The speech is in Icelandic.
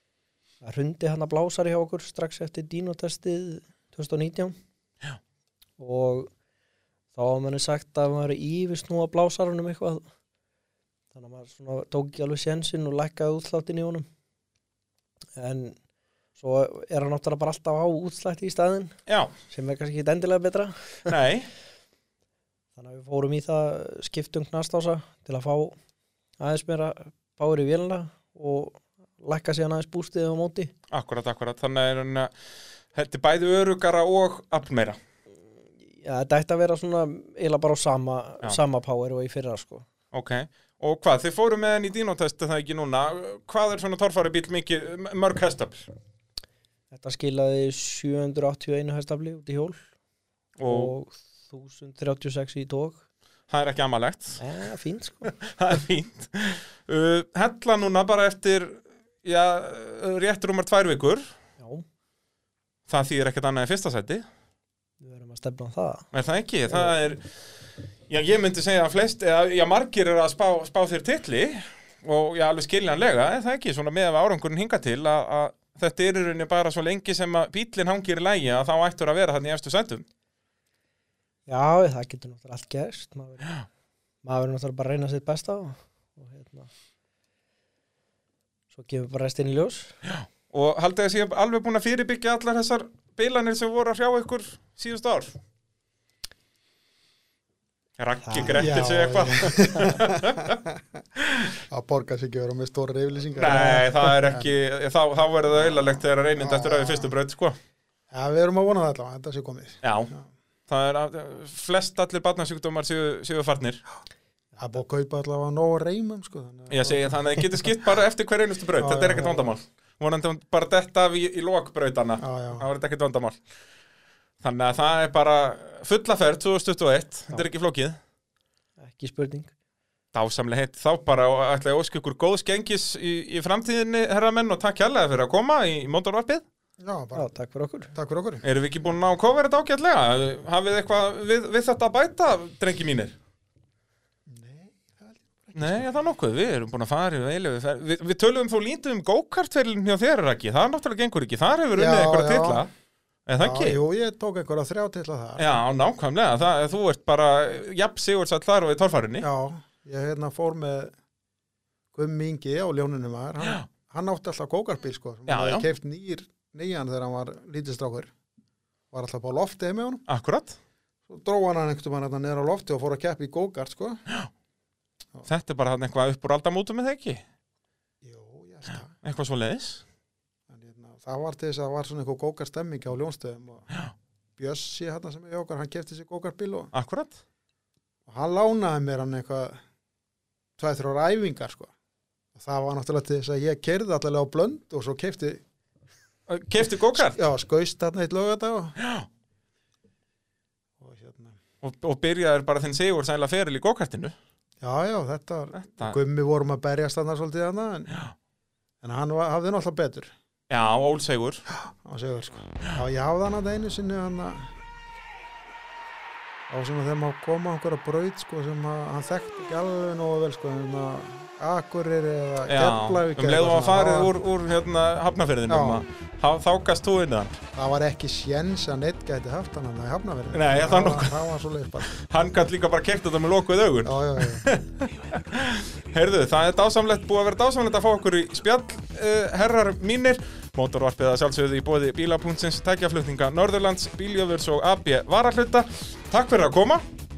að hrundi hann að blásari hjá okkur strax eftir dínotestið 2019 Já. og þá var manni sagt að maður yfir snúa blásarunum eitthvað þannig að maður svona tók ekki alveg sénsinn og lækkaði útsláttin í honum en svo er hann náttúrulega bara alltaf á útslætti í staðinn já, sem er kannski ekki endilega betra nei þannig að við fórum í það skiptum knastása til að fá aðeins meira báir í vélina og lækka síðan aðeins bústið á móti akkurat, akkurat, þannig er hann að þetta er bæði örugara og aflmeira Já, þetta ætti að vera svona eiginlega bara á sama, Já. sama power og í fyrra sko. ok, og hvað, þið fóru með hann í dínotesti það ekki núna, hvað er svona torfari bíl mikið, m- mörg hestafl Þetta skilaði 781 hestafli út í hjól og og 1036 í tók það er ekki amalegt eh, Fínt sko það er fínt uh, hella núna bara eftir já, réttur umar tvær vikur Já, það þýðir ekkert annað en fyrsta seti við verðum að stefna á það er það ekki, það er já, ég myndi segja að flest eða, já, margir eru að spá, spá þér tilli og já, alveg skiljanlega, er það ekki svona með að árangurinn hinga til að, að þetta er í rauninni bara svo lengi sem að bílinn hangir í lægi að þá ættur að vera þarna í efstu sætum Já, það getur náttúrulega allt gerst maður verður maður verður náttúrulega bara að reyna sitt besta og, og hérna Svo gefum við bara restinn í ljós og haldið að sé alveg búin að fyrirbyggja allar þessar bilanir sem voru að hrjá ykkur síðust ár Raggi Það- Grettir Já, segja eitthvað Það borgar sig ekki að vera með stóra reyflýsingar. Nei, það er ekki, þá, þá verður það auðalegt þegar að reynind eftir að við fyrstu braut, sko. Já, við erum að vona það allavega, þetta sé komið. Já. Það er að flest allir barnasjúkdómar séu, séu farnir. Það er búið að kaupa allavega nóg reymum, sko. þannig að- Ég segi þannig að þið getur skipt bara eftir hver einustu braut, Já, þetta er já, ekkert já. vandamál. Vonandi hún bara detta af í, í lokbrautana, Já, já. þá er þetta ekkert vandamál. Þannig að það er bara fullaferð 2021, þetta er ekki flókið. Ekki spurning Dásamlega heitt þá bara og ætla ég að óska ykkur góðs gengis í, í framtíðinni, herramenn, og takk hérlega fyrir að koma í mótorvarpið. Já, Já, bara takk fyrir okkur takk fyrir okkur. Erum við ekki búin að ná að kofra þetta ágætlega? Hafið þið eitthvað við, við þetta að bæta, drengi mínir? Nei, það er Nei, það er nokkuð, við erum búin að fara yfir eilu við, við, við tölum þó lítið um go-kart-ferlin hjá þér, Raki, það er náttúrulega gengur ekki Þar hefur unnið Já, eitthvað já. titla En það Já, ekki? jú, ég tók eitthvað að þrjá til að það. Já, nákvæmlega, það, þú ert bara jafn sigursall þar og í torfarinni Já, ég hérna fór með Gummi Ingi á ljónunum maður, hann, hann átti alltaf kókarbíl sko, sem Já, hann já. hafði keift nýr, nýjan þegar hann var lítistrákur, var alltaf á lofti með honum, Akkurat, svo dróð hann hann einhvern veginn hérna niður á lofti og fór að keppa í kókart sko. þetta er bara þarna eitthvað upp úr aldamótum með það ekki Jú, ég held það. Eitthvað svo leiðis En, hérna, það var til þess að það var svona eitthvað kókart stemming á ljónstöðum og já. Bjössi hérna sem er hjá okkar, hann kefti sér kókarbíl og, Akkurat, og hann lánaði mér hann eitthvað tvæð þrjóra æfingar sko. Og Það var náttúrulega til þess að ég kerði allavega á blönd og svo kefti kefti go-kart Já, skauðst þarna eitt lögadag og, Já, og hérna. og, og byrjaður bara þinn sigursæla feril í go-kartinu Já, já, þetta var, Þetta, gummi vorum að berjast þarna svolítið þarna, en, en hann var, hafði náttúrulega betur já, ólsegur á segur, sko. Já, ég hafði hann að einu sinni hann að á sem að þegar maður koma einhverja braut, sko, sem að hann þekkti ekki alveg nógu vel, sko, en að Akurir eða Já, Keflavík um eða leiðum eitthvað að svona, farið það var- úr, úr hérna, hafnaferðinum Já. að- þá- Þá gast þú hérna. innan Það var ekki sjens að neitt gæti haft hann að hafna verið Nei, það er það, nokkuð. var- það var svo leið bara Hann gætt líka bara keft þetta með lokuð augun Já, já, já, Heyrðu, það er dásamlegt, búið að vera dásamlegt að fá okkur í spjall, uh, herrar mínir. Mótorvarpið að sjálfsögðu í bóði bíla.sins, tækjaflutninga Norðurlands, bíljöfurs og AB varahluta. Takk fyrir að koma